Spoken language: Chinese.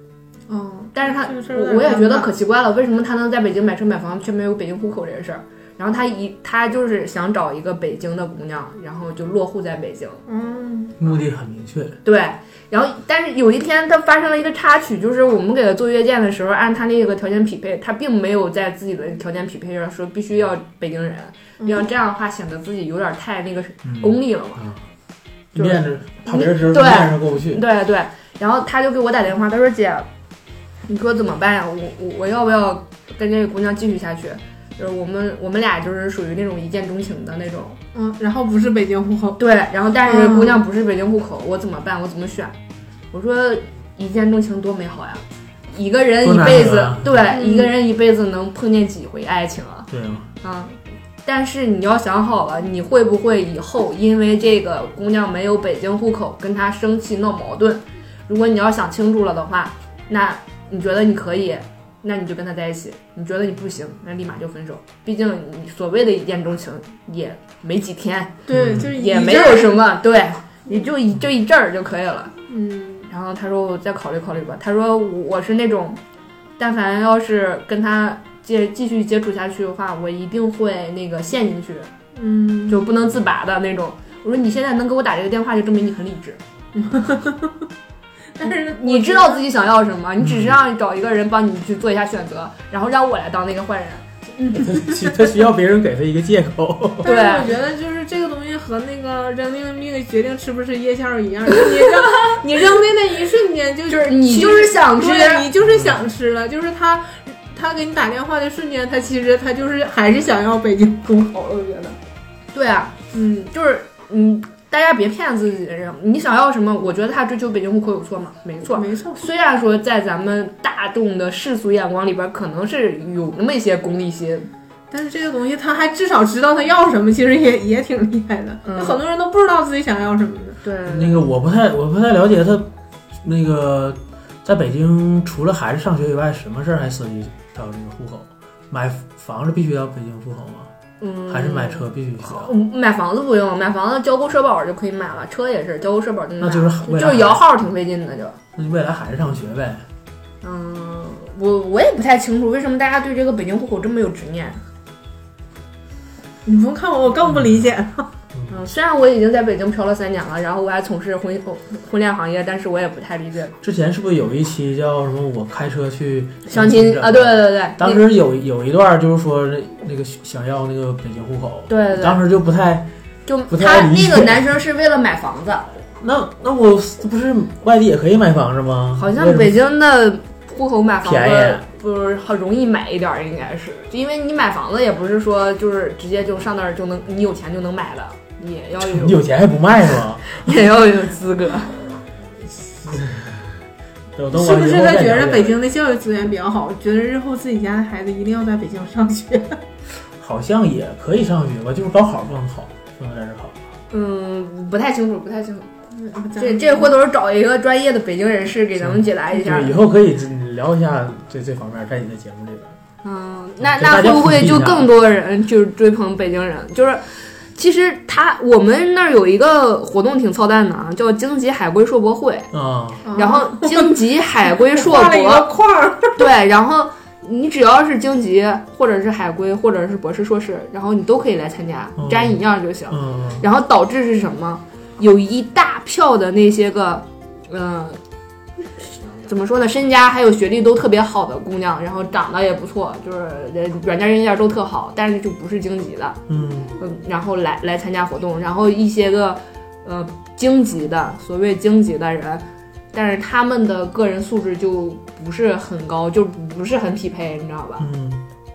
嗯，但是他这个事儿有我点我也觉得尴尬可奇怪了，为什么他能在北京买车买房，却没有北京户口这个事儿？然后他一他就是想找一个北京的姑娘，然后就落户在北京。嗯，目的很明确。对，然后但是有一天他发生了一个插曲，就是我们给他做阅卷的时候，按他那个条件匹配，他并没有在自己的条件匹配上说必须要北京人，嗯要这样的话显得自己有点太那个功嗯，利了嘛。就是面子怕别人知道对面上过不去。对对，然后他就给我打电话，他说姐，你说怎么办呀？我我我要不要跟这个姑娘继续下去？就是我们我们俩就是属于那种一见钟情的那种。嗯，然后不是北京户口，对，然后但是嗯姑娘不是北京户口，我怎么办？我怎么选？我说一见钟情多美好呀！一个人多一难辈得子啊，对，嗯一个人一辈子能碰见几回爱情啊？对吗？啊、但是你要想好了，你会不会以后因为这个姑娘没有北京户口，跟她生气闹矛盾？如果你要想清楚了的话，那你觉得你可以，那你就跟她在一起；你觉得你不行，那立马就分手。毕竟你所谓的一见钟情也没几天，对，嗯就是一也没阵儿有什么，对，你就一就一阵儿就可以了。嗯，然后他说我再考虑考虑吧。他说我是那种，但凡要是跟他接继续接触下去的话，我一定会那个陷进去，嗯，就不能自拔的那种。我说你现在能给我打这个电话，就证明你很理智，但是我你知道自己想要什么，你只是让找一个人帮你去做一下选择，然后让我来当那个坏人。他需 他需要别人给他一个借口。但是我觉得就是这个东西和那个扔那个命决定吃不吃夜宵一样，就是你扔 你扔的那一瞬间就就是你就是想吃，对，你就是想吃了，就是他他给你打电话的瞬间，他其实他就是还是想要北京户口了，我觉得，对啊，嗯，就是嗯，大家别骗自己人。你想要什么？我觉得他追求北京户口有错吗？没错。没错，虽然说在咱们大众的世俗眼光里边，可能是有那么一些功利心，但是这个东西他还至少知道他要什么，其实也也挺厉害的。嗯有很多人都不知道自己想要什么的。对，那个我不太我不太了解他，那个在北京除了孩子上学以外，什么事儿还涉及到这个户口？买房子必须要北京户口吗？嗯，还是买车必须要？嗯买房子不用，买房子交够社保就可以买了，车也是交够社保就那能买了，就是未来就是摇号挺费劲的就。那就未来孩子上学呗。嗯，我我也不太清楚为什么大家对这个北京户口这么有执念。你不看我，我更不理解。嗯，虽然我已经在北京漂了三年了，然后我还从事婚哦婚恋行业，但是我也不太理解之前是不是有一期叫什么？我开车去相亲啊，对对对，当时有有一段就是说那那个想要那个北京户口，对对对当时就不太就不太他理解那个男生是为了买房子，那那我不是外地也可以买房子吗？好为什像么北京的户口买房便子宜不是很容易买一点儿，应该是，就因为你买房子也不是说就是直接就上那儿就能，你有钱就能买的，也要你有 有钱还不卖吗？ 也要有资格。等等我是不是以后他再觉了着解北京的教育资源比较好，觉得日后自己家的孩子一定要在北京上 学？好像也可以上学吧？就是高考不能考，不能在这考。嗯，不太清楚，不太清楚。嗯这这回头找一个专业的北京人士给咱们解答一下就。是以后可以聊一下这这方面，在你的节目里边。嗯，那就大那家会不普及会一就下更多人就是追捧北京人？就是其实他我们那儿有一个活动挺操蛋的啊，叫荆棘海龟硕博会。嗯啊、然后荆棘海 龟硕画了一博，个框儿，对，然后你只要是荆棘或者是海龟或者是博士硕士，然后你都可以来参加，嗯沾一样就行。嗯，然后导致是什么？有一大票的那些个，嗯、怎么说呢，身家还有学历都特别好的姑娘，然后长得也不错，就是人软件硬件都特好，但是就不是荆棘的，嗯嗯，然后来来参加活动，然后一些个，呃，荆棘的所谓荆棘的人，但是他们的个人素质就不是很高，就不是很匹配，你知道吧？嗯。